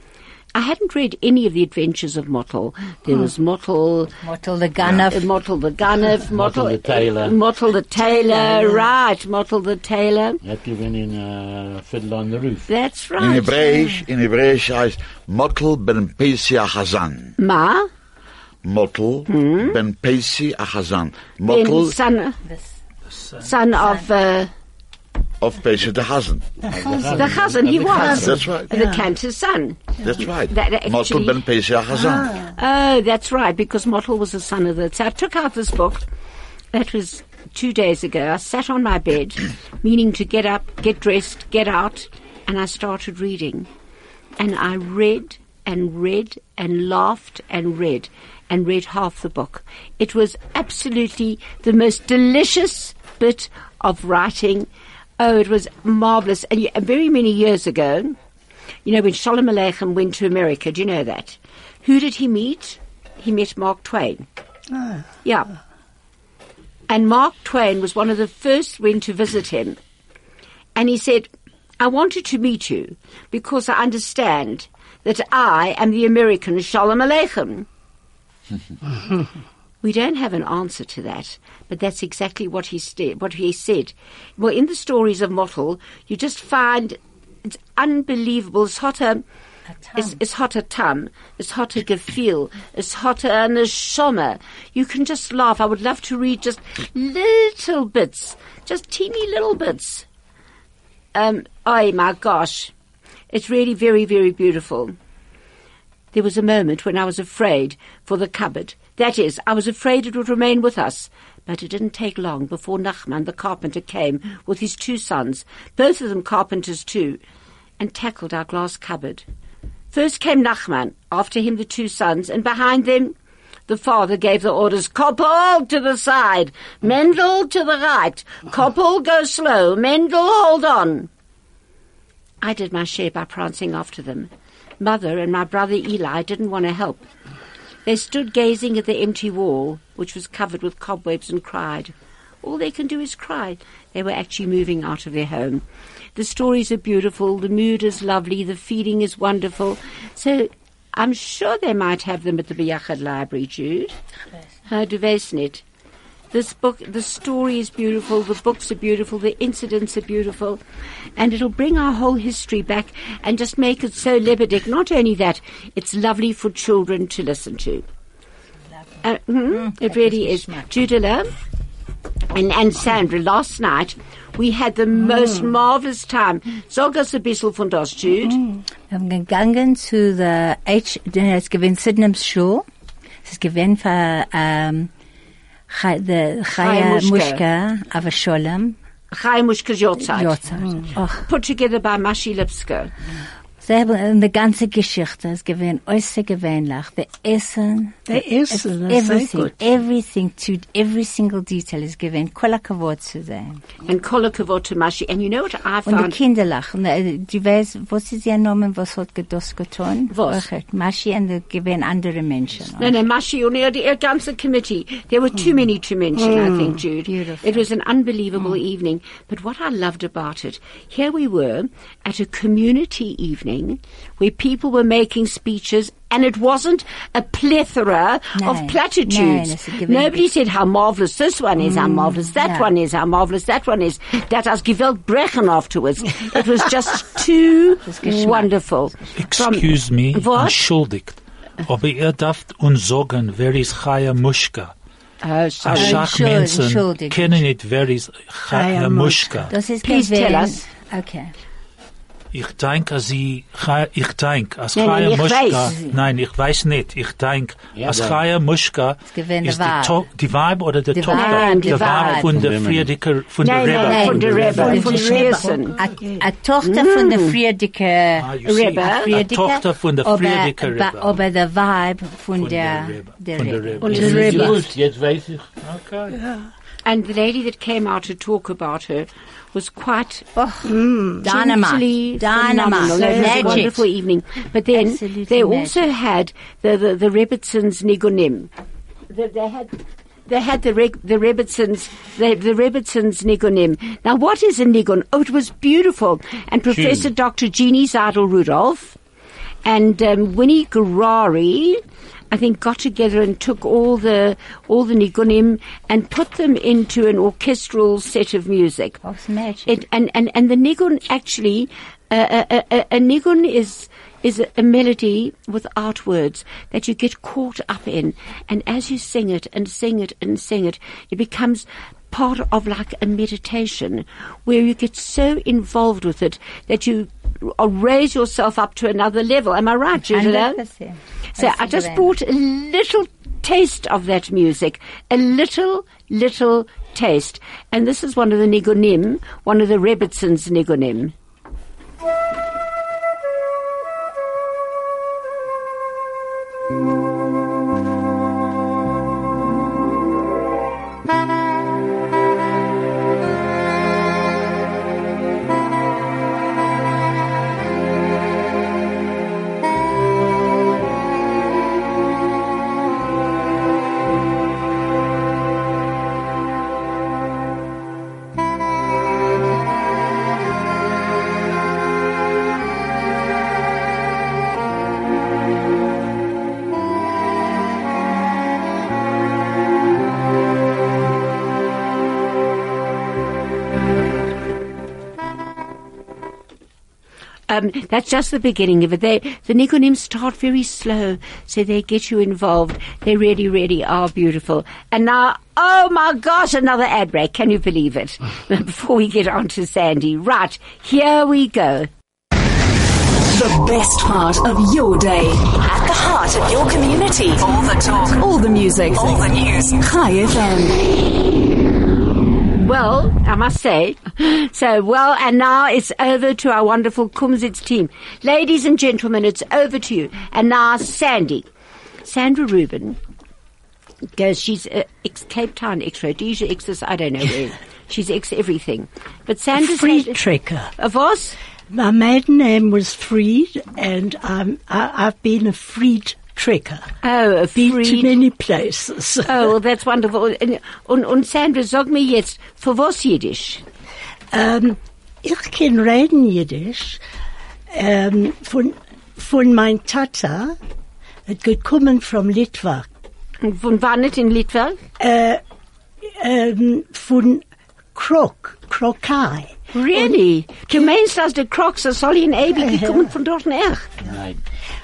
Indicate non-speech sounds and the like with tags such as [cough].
I hadn't read any of the adventures of Mottle. Hmm. There was Mottle, Mottle the gunner. uh, Mottle the Gunner, Mottle the Tailor. uh, Mottle the Tailor, right, Mottle the Tailor. Hat gewinnen in uh, Fiddle on the Roof. That's In right. Hebräisch, in Hebräisch heißt Mottel ben Pesi Achazan. Ma, Mottel Hmm? ben Pesi Achazan. then Mottel son, This- son of uh, of Pesi de Hazen. the cousin, he was. That's right. The cantor's son. That's right. That actually- Ah. Mottel ben Pesi Achazan. Oh, that's right, because Mottle was a son of the. So I took out this book. That was two days ago. I sat on my bed, [coughs] meaning to get up, get dressed, get out, and I started reading. And I read and read and laughed and read and read half the book. It was absolutely the most delicious bit of writing. Oh, it was marvelous. And you- very many years ago, you know, when Sholem Aleichem went to America, do you know that? Who did he meet? He met Mark Twain. Yeah. And Mark Twain was one of the first went to visit him. And he said, I wanted to meet you because I understand that I am the American Shalom Aleichem. We don't have an answer to that, but that's exactly what he sta- what he said. Well, in the stories of Mottle, you just find it's unbelievable. It's hot, um, Es, es hat a tam. Es hat a gefühl. Es hat a neshama. You can just laugh. I would love to read just little bits. Just teeny little bits. Um, oh my gosh. It's really very, very beautiful. There was a moment when I was afraid for the cupboard. That is, I was afraid it would remain with us. But it didn't take long before Nachman the carpenter came with his two sons, both of them carpenters too, and tackled our glass cupboard. First came Nachman, after him the two sons, and behind them the father gave the orders, Koppel to the side, Mendel to the right, Koppel go slow, Mendel hold on. I did my share by prancing after them. Mother and my brother Eli didn't want to help. They stood gazing at the empty wall, which was covered with cobwebs, and cried. All they can do is cry. They were actually moving out of their home. The stories are beautiful, the mood is lovely, the feeling is wonderful. So I'm sure they might have them at the Biyachad Library, Jude. Uh, du weißt nicht. This book, the story is beautiful, the books are beautiful, the incidents are beautiful, and it'll bring our whole history back and just make it so lebendig. Not only that, it's lovely for children to listen to. Uh, mhm, it really is. Judela and, and Sandra, last night we had the most marvelous time. Sag us a bissel von das, Jude. Wir haben gegangen zu der H, es gewinnt Sydenham's Schule. Es gewinnt für, ähm, Chai- der Chaya Muschke. Muschka, aber Scholem. Chaimush Kajotzeit. Ja, Zeit. Ach, Put together by Mashi Lipska. sie haben äh, die ganze Geschichte, es gewinnt äußergewöhnlich. Der Essen, Der Essen, das ist Äh, everything, sehr gut. everything, to every single detail ist gewinnt. Kolakavot zu sein. And Kolakavot to Mashi. And you know what I Und die found? Kinder lachen. Äh, Du weißt, was ist ihr Name, was hat das getan? Was? Ach, Maschi und da gewähren andere Menschen. No, no, Mashi, you know, the Ganze committee. There were too many to mention, I think, Jude. Mm. Beautiful. Mm. It was an unbelievable evening. But what I loved about it, here we were at a community evening where people were making speeches and it wasn't a plethora No. of No, platitudes. that's a given. Nobody said how marvelous this one is, how marvelous that no. one is, how marvelous that one is. That has gewelt brechen afterwards. it was [laughs] just too Geschmack. wonderful. From- Excuse me, What? entschuldigt. Aber ihr darft uns sagen, wer ist Chaya Muschka? Oh, A sorry. Schach entschuldigt, Menschen entschuldigt. kennen nicht, wer ist Chaya Chaya Muschka. Muschka. Das ist Please tell gewähren- us. Okay. Ich denke, sie, Chaya- ich denke, als Nein, nein, Chaya ich Muschka, weiß. nein, ich weiß nicht, ich denke, als aber- Chaya Muschka gewähnt ist der die, Wahl. To die Weib oder die Die Tochter, Wahl, die der Wahl. Weib von der Von dem- Friedrich, von der Nein, nein, Rebbe. von der Rebbe. Rebbe, von Von der Schneerson. A, a Tochter von Mm. der Friedeke. Ah, you see, Rebbe. a Friedeke, Tochter von der aber- Friedrike uh, ba- Rebbe. Aber der Weib von Von der, der Rebbe. der Von der Rebbe. Rebbe. Und Jetzt das ist Rebbe. gewusst, Jetzt weiß ich. Okay. And the lady that came out to talk about her was quite Och, gently Oh. phenomenal. Dynamite. Dynamite. It was a Magic. wonderful evening. But then Absolutely they also had the the, the Rebbitzins Nigunim. They, they had. They had the Reg- the Rebbitzins the, the Rebbitzins Nigunim. Now, what is a Nigun? Oh, it was beautiful. And Professor Dr. Jeannie Zadel Rudolph and um, Winnie Guerrari, I think, got together and took all the all the Nigunim and put them into an orchestral set of music. Oh, it's magic. It, and, and, and the nigun actually, uh, a, a, a nigun is is a melody without words that you get caught up in, and as you sing it and sing it and sing it, it becomes part of like a meditation where you get so involved with it that you r- raise yourself up to another level. Am I right, Judela? 100%. So I just brought a little taste of that music, a little, little taste. And this is one of the Nigunim, one of the Rebbitzins Nigunim. Thank Um, that's just the beginning of it. They, the Niconims start very slow, so they get you involved. They really, really are beautiful. And now, oh my gosh, another ad break. Can you believe it? [laughs] Before we get on to Sandy. Right, here we go. The best part of your day. At the heart of your community. All the talk. All the music. All the news. Hi FM. Well, I must say. [laughs] So, well, and now it's over to our wonderful Kumsitz team. Ladies and gentlemen, it's over to you. And now, Sandy. Sandra Rubin goes, she's uh, ex Cape Town, ex Rhodesia, ex this, I don't know [laughs] where. she's ex everything. But Sandra's. Free trekker. Of us? My maiden name was Freed, and I'm, I, I've been a freed trekker. Oh, a Been to free. many places. Oh, well, that's wonderful. And, und, und Sandra, sag mir jetzt, für was Jiddisch? Ähm, ich kann reden Jiddisch ähm, von, von mein Tata, hat gekommen von Litwa, Und Von wann nicht in Litwa? Äh, ähm, von Krok, Krokai. Really? Du meinst, dass der Crocs aus Solly in [laughs] Abi gekommen von dort nach? [laughs] Nein.